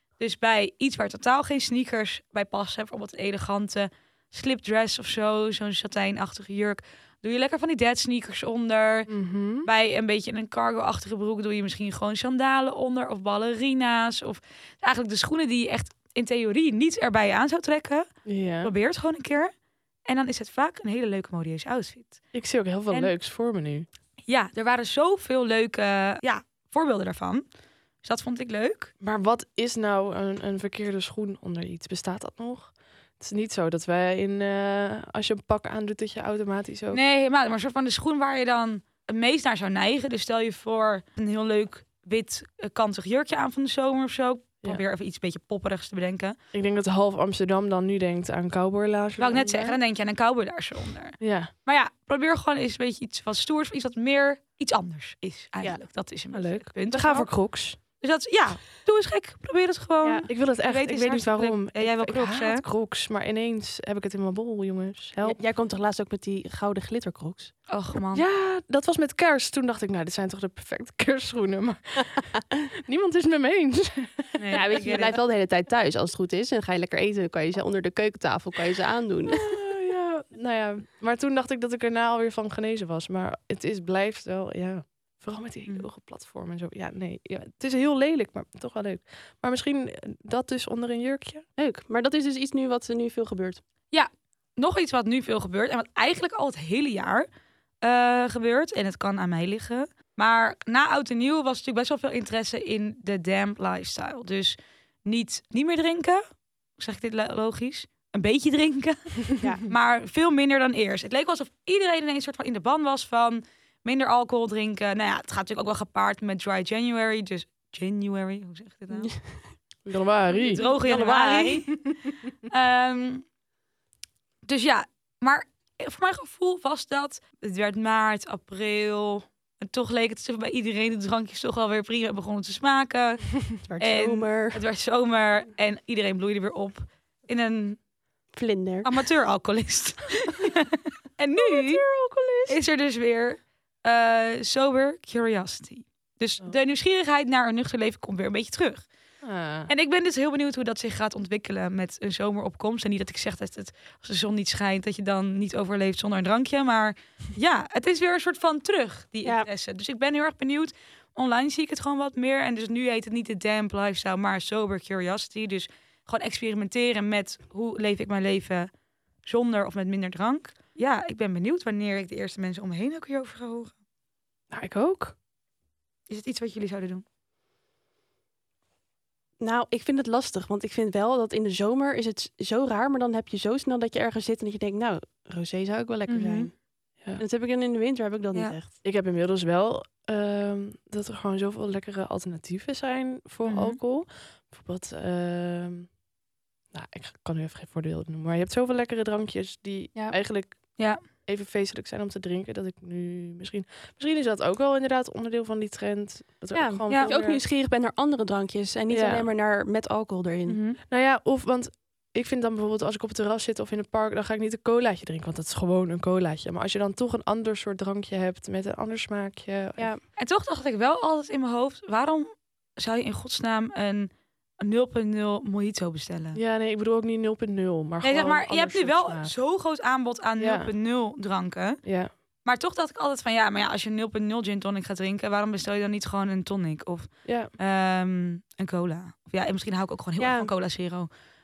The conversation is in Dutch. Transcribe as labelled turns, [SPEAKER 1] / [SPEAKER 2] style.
[SPEAKER 1] Dus bij iets waar totaal geen sneakers bij passen, bijvoorbeeld een elegante slipdress of zo, zo'n satijnachtige jurk, doe je lekker van die dead sneakers onder.
[SPEAKER 2] mhm.
[SPEAKER 1] Bij een beetje een cargo-achtige broek doe je misschien gewoon sandalen onder of ballerina's. Of eigenlijk de schoenen die je echt in theorie niet erbij aan zou trekken.
[SPEAKER 2] Ja.
[SPEAKER 1] Probeer het gewoon een keer. En dan is het vaak een hele leuke modieuze outfit.
[SPEAKER 2] Ik zie ook heel veel
[SPEAKER 1] En-
[SPEAKER 2] leuks voor me nu.
[SPEAKER 1] Ja, er waren zoveel leuke ja, voorbeelden daarvan. Dus dat vond ik leuk.
[SPEAKER 2] Maar wat is nou een, een verkeerde schoen onder iets? Bestaat dat nog? Het is niet zo dat wij in, eh, als je een pak aandoet, dat je automatisch ook...
[SPEAKER 1] Nee, maar, maar een soort van de schoen waar je dan het meest naar zou neigen. Dus stel je voor een heel leuk wit eh, kantig jurkje aan van de zomer of zo. Ik
[SPEAKER 2] Ja.
[SPEAKER 1] Probeer even iets beetje popperigs te bedenken.
[SPEAKER 2] Ik denk dat half Amsterdam dan nu denkt aan cowboylaars.
[SPEAKER 1] Wou ik net zeggen, dan denk je aan een cowboy onder.
[SPEAKER 2] Ja,
[SPEAKER 1] Maar ja, probeer gewoon eens een beetje iets wat stoers, iets wat meer iets anders is eigenlijk. Dat is een
[SPEAKER 2] Ah,
[SPEAKER 1] beetje
[SPEAKER 2] leuk.
[SPEAKER 1] het punt.
[SPEAKER 2] we gaan voor crocs.
[SPEAKER 1] Dus dat, is- ja, doe eens gek. Probeer het gewoon.
[SPEAKER 3] Ja.
[SPEAKER 2] Ik wil het echt,
[SPEAKER 1] weet
[SPEAKER 2] ik
[SPEAKER 1] eens
[SPEAKER 2] weet dus niet
[SPEAKER 1] hartstikke
[SPEAKER 2] waarom.
[SPEAKER 1] leuk. Ja, jij wil
[SPEAKER 2] Ik- ik
[SPEAKER 1] crocs, hè?
[SPEAKER 2] haat crocs, maar ineens heb ik het in mijn bol, jongens. Help.
[SPEAKER 3] Jij komt toch laatst ook met die gouden glittercrocs?
[SPEAKER 1] Och man.
[SPEAKER 2] Ja, dat was met kerst. Toen dacht ik, nou, dit zijn toch de perfecte kerstschoenen. Maar niemand is het met me eens.
[SPEAKER 1] Nee,
[SPEAKER 3] Ja,
[SPEAKER 1] ik
[SPEAKER 3] weet je, je
[SPEAKER 1] weet
[SPEAKER 3] blijft wel de hele tijd thuis als het goed is. En ga je lekker eten, dan kan je ze onder de keukentafel kan je ze aandoen.
[SPEAKER 2] Eh, ja, nou ja. Maar toen dacht ik dat ik erna alweer van genezen was. Maar het is, blijft wel, ja. Vooral met die
[SPEAKER 1] Mm.
[SPEAKER 2] hoge platform en zo. Ja, nee. Ja, het is heel lelijk, maar toch wel leuk. Maar misschien eh, dat dus onder een jurkje.
[SPEAKER 3] Leuk. Maar dat is dus iets nu wat er nu veel gebeurt.
[SPEAKER 1] het. Nog iets wat nu veel gebeurt en wat eigenlijk al het hele jaar eh, gebeurt. En het kan aan mij liggen. Maar na oud en nieuw was natuurlijk best wel veel interesse in de damp lifestyle. Dus niet, niet meer drinken. Zeg ik dit lo- logisch? Een beetje drinken.
[SPEAKER 3] Ja.
[SPEAKER 1] maar veel minder dan eerst. Het leek wel alsof iedereen ineens soort van in de ban was van minder alcohol drinken. Nou ja, het gaat natuurlijk ook wel gepaard met dry January. Dus January, hoe zeg ik dit nou?
[SPEAKER 2] Januari.
[SPEAKER 1] Droge januari. Ehm, dus ja, maar voor mijn gevoel was dat. Het werd maart, april. En toch leek het alsof bij iedereen de drankjes toch alweer prima begonnen te smaken.
[SPEAKER 3] Het werd
[SPEAKER 1] En-
[SPEAKER 3] zomer.
[SPEAKER 1] Het werd zomer en iedereen bloeide weer op in een
[SPEAKER 3] Vlinder.
[SPEAKER 1] amateur-alcoholist. en nu is er dus weer eh, sober curiosity. Dus de nieuwsgierigheid naar een nuchter leven komt weer een beetje terug.
[SPEAKER 2] Ah.
[SPEAKER 1] En ik ben dus heel benieuwd hoe dat zich gaat ontwikkelen met een zomeropkomst. En niet dat ik zeg dat het, als de zon niet schijnt, dat je dan niet overleeft zonder een drankje. Maar ja, het is weer een soort van terug, die
[SPEAKER 3] Ja.
[SPEAKER 1] interesse. Dus ik ben heel erg benieuwd. Online zie ik het gewoon wat meer. En dus nu heet het niet de damp lifestyle, maar sober curiosity. Dus gewoon experimenteren met hoe leef ik mijn leven zonder of met minder drank. Ja, ik ben benieuwd wanneer ik de eerste mensen om me heen ook hierover ga horen.
[SPEAKER 2] Nou, ik ook.
[SPEAKER 1] Is het iets wat jullie zouden doen?
[SPEAKER 3] Nou, ik vind het lastig, want ik vind wel dat in de zomer is het zo raar, maar dan heb je zo snel dat je ergens zit en dat je denkt, nou, rosé zou ook wel lekker
[SPEAKER 1] Mhm.
[SPEAKER 3] zijn.
[SPEAKER 2] Ja.
[SPEAKER 3] En dat heb ik dan in de winter heb ik dat
[SPEAKER 1] Ja.
[SPEAKER 3] niet echt.
[SPEAKER 2] Ik heb inmiddels wel ehm, dat er gewoon zoveel lekkere alternatieven zijn voor
[SPEAKER 1] Mhm.
[SPEAKER 2] alcohol. Bijvoorbeeld, ehm, nou, ik kan nu even geen voordeel noemen, maar je hebt zoveel lekkere drankjes die
[SPEAKER 1] Ja.
[SPEAKER 2] eigenlijk
[SPEAKER 1] Ja.
[SPEAKER 2] even feestelijk zijn om te drinken. Dat ik nu misschien, misschien is dat ook wel inderdaad onderdeel van die trend. Dat er
[SPEAKER 3] Ja,
[SPEAKER 2] ook gewoon
[SPEAKER 1] ja.
[SPEAKER 3] Dat
[SPEAKER 2] veel
[SPEAKER 3] je ook
[SPEAKER 2] meer-
[SPEAKER 3] nieuwsgierig bent naar andere drankjes en niet
[SPEAKER 2] Ja.
[SPEAKER 3] alleen maar naar met alcohol erin.
[SPEAKER 2] Nou ja, of want ik vind dan bijvoorbeeld als ik op het terras zit of in het park, dan ga ik niet een colaatje drinken, want dat is gewoon een colaatje. Maar als je dan toch een ander soort drankje hebt met een ander smaakje,
[SPEAKER 3] Ja.
[SPEAKER 1] En toch dacht ik wel altijd in mijn hoofd: waarom zou je in godsnaam een 0.0 mojito bestellen?
[SPEAKER 2] Ja, nee, ik bedoel ook niet 0.0, maar
[SPEAKER 1] Nee,
[SPEAKER 2] gewoon
[SPEAKER 1] zeg maar,
[SPEAKER 2] een
[SPEAKER 1] je hebt nu
[SPEAKER 2] ander soort
[SPEAKER 1] wel
[SPEAKER 2] smaak.
[SPEAKER 1] zo'n groot aanbod aan
[SPEAKER 2] Ja.
[SPEAKER 1] 0.0 dranken.
[SPEAKER 2] Ja,
[SPEAKER 1] Maar toch dacht ik altijd van ja, maar ja, als je 0.0 gin tonic gaat drinken, waarom bestel je dan niet gewoon een tonic of
[SPEAKER 2] ja.
[SPEAKER 1] ehm, een cola? Of ja, en misschien hou ik ook gewoon heel
[SPEAKER 3] Ja.
[SPEAKER 1] erg van cola zero.
[SPEAKER 3] Maar,